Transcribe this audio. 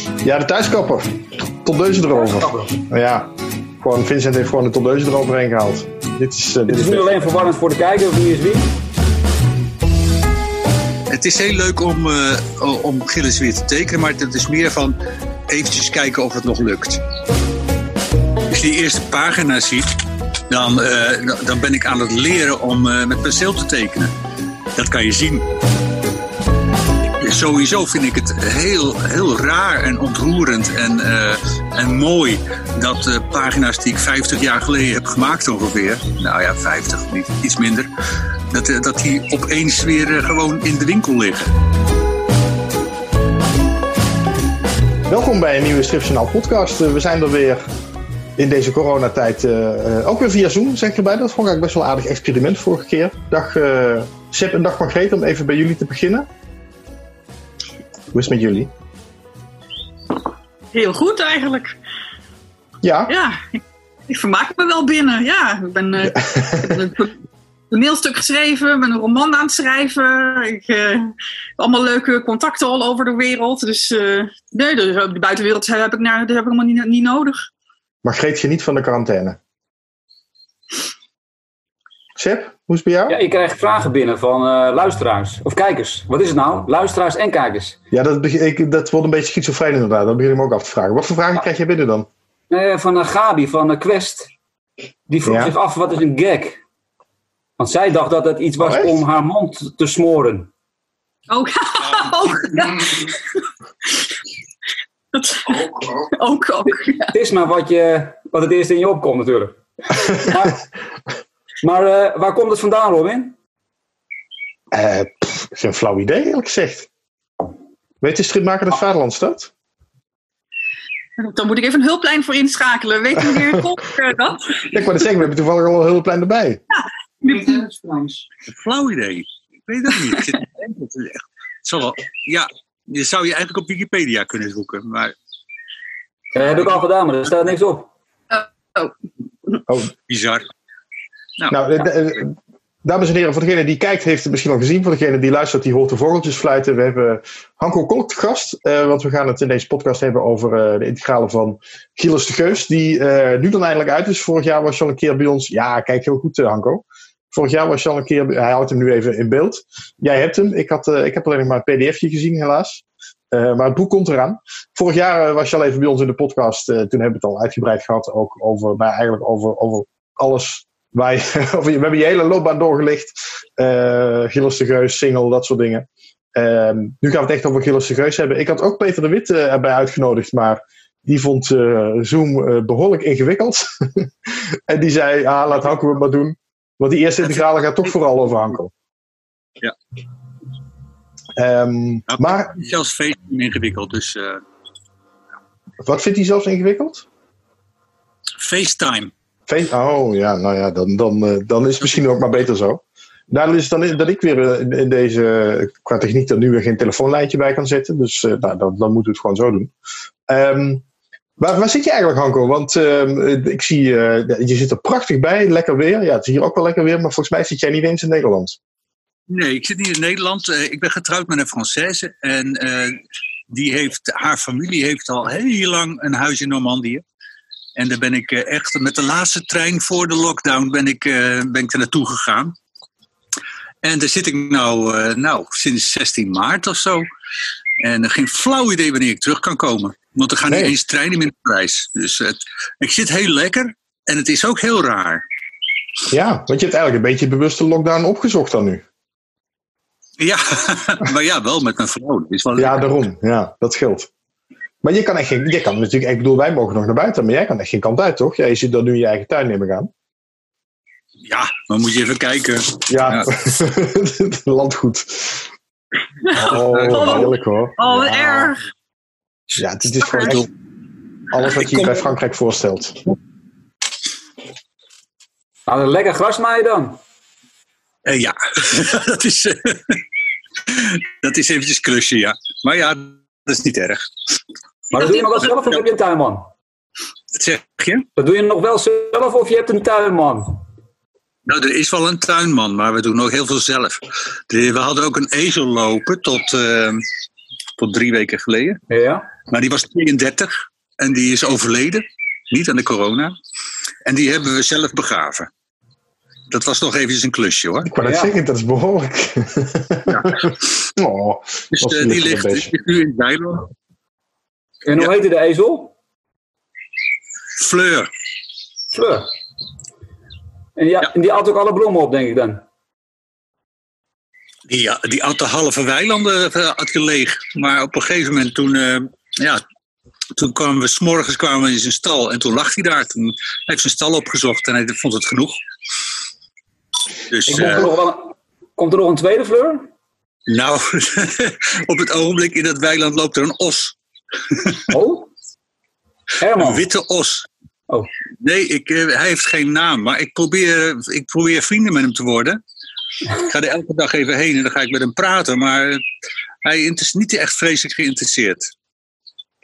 Ja, de thuiskapper. Tondeuzen erover. Ja, gewoon Vincent heeft gewoon de tondeuzen eroverheen gehaald. Dit is, eh, dit Het is is niet best. alleen verwarrend voor de kijker wie is wie. Het is heel leuk om, eh, om Gilles weer te tekenen, maar het is meer van eventjes kijken of het nog lukt. Als je die eerste pagina ziet, dan, eh, dan ben ik aan het leren om eh, met penseel te tekenen. Dat kan je zien. Sowieso vind ik het heel, heel raar en ontroerend en, eh, en mooi dat eh, pagina's die ik 50 jaar geleden heb gemaakt ongeveer, nou ja, 50, niet, iets minder, dat, eh, dat die opeens weer gewoon in de winkel liggen. Welkom bij een nieuwe Stripjournaal podcast. We zijn er weer in deze coronatijd. eh, ook weer via Zoom, zeg ik erbij. Dat vond ik best wel een aardig experiment vorige keer. Dag eh Seb en dag Margreet, om even bij jullie te beginnen. Hoe is het met jullie? Heel goed eigenlijk. Ja, Ja, ik, ik vermaak me wel binnen. Ja, ik ben, eh, ik een to- toneelstuk geschreven, ben een roman aan het schrijven. Ik eh, allemaal leuke contacten al over de wereld. Dus eh, nee, de, de buitenwereld heb ik, dat heb ik helemaal niet, niet nodig. Margreet geniet van de quarantaine. Seb, hoe is het bij jou? Ja, ik krijg vragen binnen van eh, luisteraars of kijkers. Wat is het nou? Luisteraars en kijkers. Ja, dat, ik, dat wordt een beetje schizofreen inderdaad. Dat begin ik me ook af te vragen. Wat voor vragen krijg jij binnen dan? Eh, van uh, Gabi van uh, Quest. Die vroeg Ja. zich af wat is een gag. Want zij dacht dat het iets was Oh, om haar mond te smoren. Ook, ook, ook, ook. ja. Het is maar wat, je, wat het eerst in je opkomt natuurlijk. maar maar eh, waar komt het vandaan, Robin? Eh, pff, geen flauw idee, eerlijk gezegd. Weet de stripmaker dat Vaderlandstad? Dan moet ik even een hulplijn voor inschakelen. Weet meneer Kok eh, dat? Ja, ik wou zeggen, we hebben toevallig al een hulplijn erbij. Flauw idee. Ik weet het niet. Het is echt- wel, ja, je zou je eigenlijk op Wikipedia kunnen zoeken. Maar Dat heb ik al gedaan, maar er staat niks op. Oh, bizar. Nou, nou, eh, eh, dames en heren, voor degene die kijkt heeft het misschien al gezien. Voor degene die luistert, die hoort de vogeltjes fluiten. We hebben Hanko Kolk te gast. eh, want we gaan het in deze podcast hebben over de integrale van Gilles de Geus. Die nu dan eindelijk uit is. Vorig jaar was je al een keer bij ons. Ja, kijk heel goed, Hanko. Vorig jaar was je al een keer. Hij houdt hem nu even in beeld. Jij hebt hem. Ik, had, ik heb alleen nog maar een pdfje gezien, helaas. Maar het boek komt eraan. Vorig jaar was je al even bij ons in de podcast. toen hebben we het al uitgebreid gehad. Ook over, nou, eigenlijk over, over alles. We hebben je hele loopbaan doorgelicht. Eh Gilles de Geus, single, dat soort dingen. Ehm, nu gaan we het echt over Gilles de Geus hebben. Ik had ook Peter de Wit eh, erbij uitgenodigd. Maar die vond eh, Zoom eh, behoorlijk ingewikkeld. en die zei, ah, laat Hanko het maar doen. Want die eerste integrale gaat toch vooral over Hanko. Ja. Ja. maar zelfs FaceTime ingewikkeld. Dus wat vindt hij zelfs ingewikkeld? FaceTime. Oh ja, nou ja, dan, dan, eh, dan is het misschien ook maar beter zo. Daarom is het dan dat ik weer eh, in, deze, qua techniek, er nu weer geen telefoonlijntje bij kan zetten. Dus eh, nou, dan, dan moeten we het gewoon zo doen. Ehm, waar, waar zit je eigenlijk, Hanko? Want ehm, eh, ik zie, eh, je zit er prachtig bij, lekker weer. Ja, het is hier ook wel lekker weer, maar volgens mij zit jij niet eens in Nederland. Nee, ik zit niet in Nederland. Ik ben getrouwd met een Française. En die heeft, haar familie heeft al heel lang een huis in Normandië. En daar ben ik eh, echt met de laatste trein voor de lockdown ben ik, eh, ben ik er naartoe gegaan. En daar zit ik nou, eh, nou sinds 16 maart of zo. En er geen flauw idee wanneer ik terug kan komen. Want er gaan Nee. niet eens treinen meer naar Parijs. Dus het, ik zit heel lekker. En het is ook heel raar. Ja, want je hebt eigenlijk een beetje bewuste lockdown opgezocht dan nu. Ja, maar ja, wel met mijn vrouw. Is wel Ja, daarom. Ja, dat scheelt. Maar je kan echt geen, je kan natuurlijk, ik bedoel, wij mogen nog naar buiten, maar jij kan echt geen kant uit, toch? Jij zit dan nu in je eigen tuin nemen gaan. Ja, maar moet je even kijken. Ja, Ja. landgoed. Oh, heerlijk hoor. Oh, wat ja. erg. Ja, het is gewoon echt alles wat je je bij Frankrijk voorstelt. Nou, een lekker gras maaien dan. Eh, ja, dat is, eh, dat is eventjes klusje, ja. Maar ja, dat is niet erg. Maar dat doe je nog wel zelf of heb je een tuinman? Wat zeg je? Dat doe je nog wel zelf of je hebt een tuinman? Nou, er is wel een tuinman, maar we doen ook heel veel zelf. We hadden ook een ezel lopen tot, eh, tot drie weken geleden. Ja. Maar die was 32 en die is overleden. Niet aan de corona. En die hebben we zelf begraven. Dat was nog eventjes een klusje hoor. Ik wou net Ja. zeggen, dat is behoorlijk. oh, Dus eh, die, ligt, ligt nu in Bijlo. En hoe Ja. heette de ezel? Fleur. Fleur. En die, Ja. en die at ook alle bloemen op, denk ik dan. Die, die had de halve weilanden eh, had je leeg. Maar op een gegeven moment toen, eh, ja, toen kwamen we s'morgens kwamen we in zijn stal. En toen lag hij daar. Toen heeft hij zijn stal opgezocht en hij vond het genoeg. Dus Komt er, eh, nog wel een, komt er nog een tweede Fleur? nou, op het ogenblik in dat weiland loopt er een os. Oh? Een Herman. witte os. Oh. Nee, ik, eh, hij heeft geen naam. Maar ik probeer, ik probeer vrienden met hem te worden. Ik ga er elke dag even heen en dan ga ik met hem praten. Maar hij is niet echt vreselijk geïnteresseerd.